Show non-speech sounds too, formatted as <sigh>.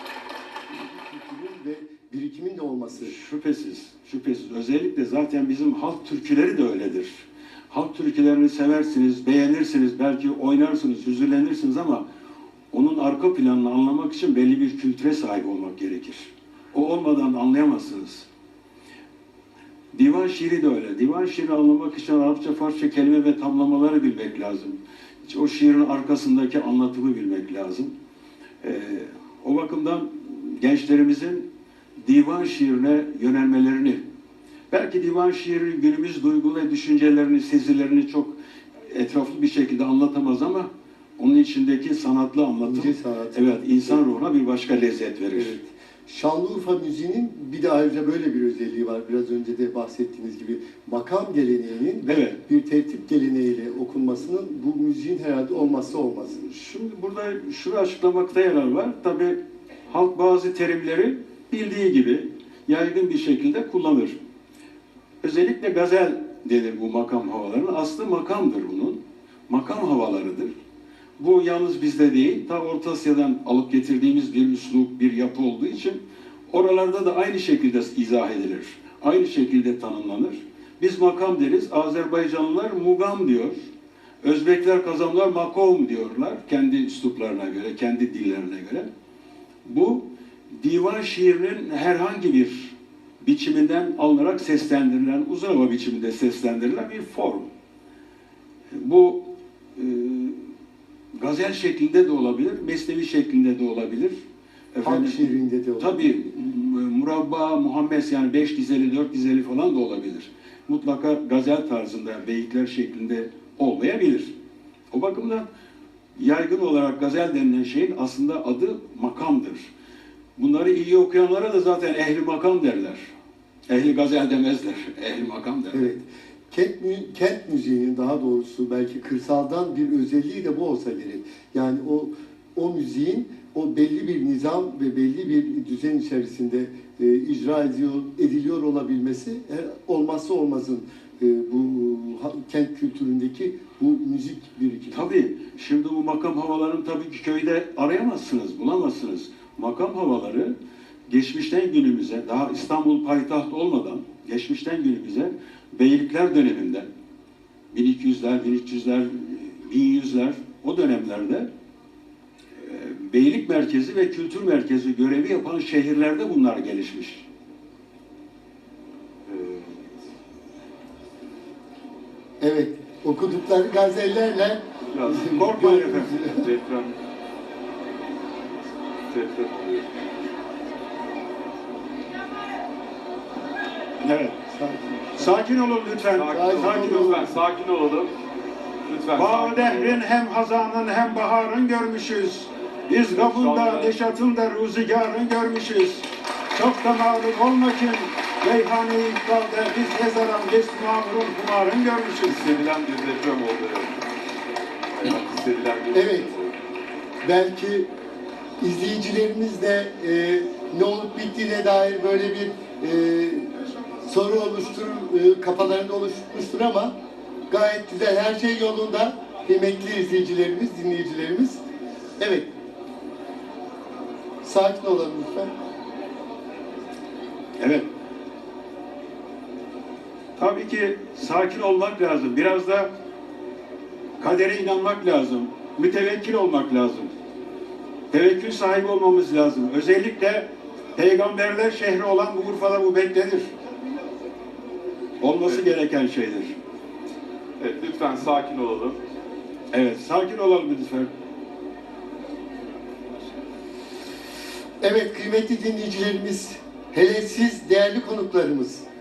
Ve birikimin de olması. Şüphesiz, şüphesiz. Özellikle zaten bizim halk türküleri de öyledir. Halk türkülerini seversiniz, beğenirsiniz, belki oynarsınız, hüzünlenirsiniz ama onun arka planını anlamak için belli bir kültüre sahip olmak gerekir. O olmadan anlayamazsınız. Divan şiiri de öyle. Divan şiiri anlamak için Arapça, Farsça kelime ve tamlamaları bilmek lazım. O şiirin arkasındaki anlatımı bilmek lazım. Ee, o bakımdan gençlerimizin divan şiirine yönelmelerini, belki divan şiiri günümüz duygu ve düşüncelerini, sezilerini çok etraflı bir şekilde anlatamaz ama onun içindeki sanatlı anlatım, sanat. evet insan ruhuna bir başka lezzet verir. Evet. Şanlıurfa müziğinin bir de ayrıca böyle bir özelliği var. Biraz önce de bahsettiğiniz gibi makam geleneğinin Evet. bir tertip geleneğiyle okunmasının bu müziğin herhalde olmazsa olmazı. Şimdi burada şunu açıklamakta yarar var. Tabi halk bazı terimleri bildiği gibi yaygın bir şekilde kullanır. Özellikle gazel denir bu makam havalarının. Aslı makamdır bunun. Makam havalarıdır. Bu yalnız bizde değil, ta Orta Asya'dan alıp getirdiğimiz bir üslup, bir yapı olduğu için oralarda da aynı şekilde izah edilir. Aynı şekilde tanımlanır. Biz makam deriz, Azerbaycanlılar mugam diyor. Özbekler, Kazanlar makom diyorlar kendi üsluplarına göre, kendi dillerine göre. Bu divan şiirinin herhangi bir biçiminden alınarak seslendirilen, uzun hava biçiminde seslendirilen bir form. Bu gazel şeklinde de olabilir, mesnevi şeklinde de olabilir. Halk şiirinde de olur. Tabii m- murabba, muhammes yani beş dizeli, dört dizeli falan da olabilir. Mutlaka gazel tarzında, beyitler şeklinde olmayabilir. O bakımdan yaygın olarak gazel denilen şeyin aslında adı makamdır. Bunları iyi okuyanlara da zaten ehli makam derler. Ehli gazel demezler, ehli makam derler. Evet. Kent, kent müziğinin daha doğrusu belki kırsaldan bir özelliği de bu olsa gerek. Yani o o müziğin o belli bir nizam ve belli bir düzen içerisinde e, icra ediyor, ediliyor olabilmesi her, olmazsa olmazın e, bu ha- kent kültüründeki bu müzik birikimi. Tabii. Şimdi bu makam havalarını tabii ki köyde arayamazsınız, bulamazsınız. Makam havaları geçmişten günümüze, daha İstanbul payitaht olmadan geçmişten günümüze beylikler döneminde 1200'ler, 1300'ler, 1100'ler o dönemlerde e, beylik merkezi ve kültür merkezi görevi yapan şehirlerde bunlar gelişmiş. Ee, Evet. Okudukları gazellerle <laughs> korkmayın gönlümüzü- <laughs> deprem deprem oluyor. Evet. Sakin. Olun lütfen. Sakin, Sakin olun. Lütfen sakin olalım. Lütfen Bağ dehrin hem hazanın hem baharın görmüşüz. Biz anda- neşatın da ruzigarın görmüşüz. Çok da mağlup olma kim, Reyhane ikbalde biz nezaran biz mağrur kumarın görmüşüz. Hissedilen bir deprem oldu. Evet. Bir Evet. oldu. Belki izleyicilerimiz de e, ne olup bittiğine dair böyle bir e, soru oluşturur, e, kafalarında oluşmuştur ama gayet güzel, her şey yolunda. Kıymetli izleyicilerimiz, dinleyicilerimiz. Evet. Sakin olalım lütfen. Evet. Tabii ki sakin olmak lazım. Biraz da kadere inanmak lazım. Mütevekkil olmak lazım. Tevekkül sahibi olmamız lazım. Özellikle peygamberler şehri olan bu Urfa'da bu beklenir. Olması Evet. gereken şeydir. Evet, lütfen sakin olalım. Evet, sakin olalım lütfen. Evet kıymetli dinleyicilerimiz, hele siz değerli konuklarımız.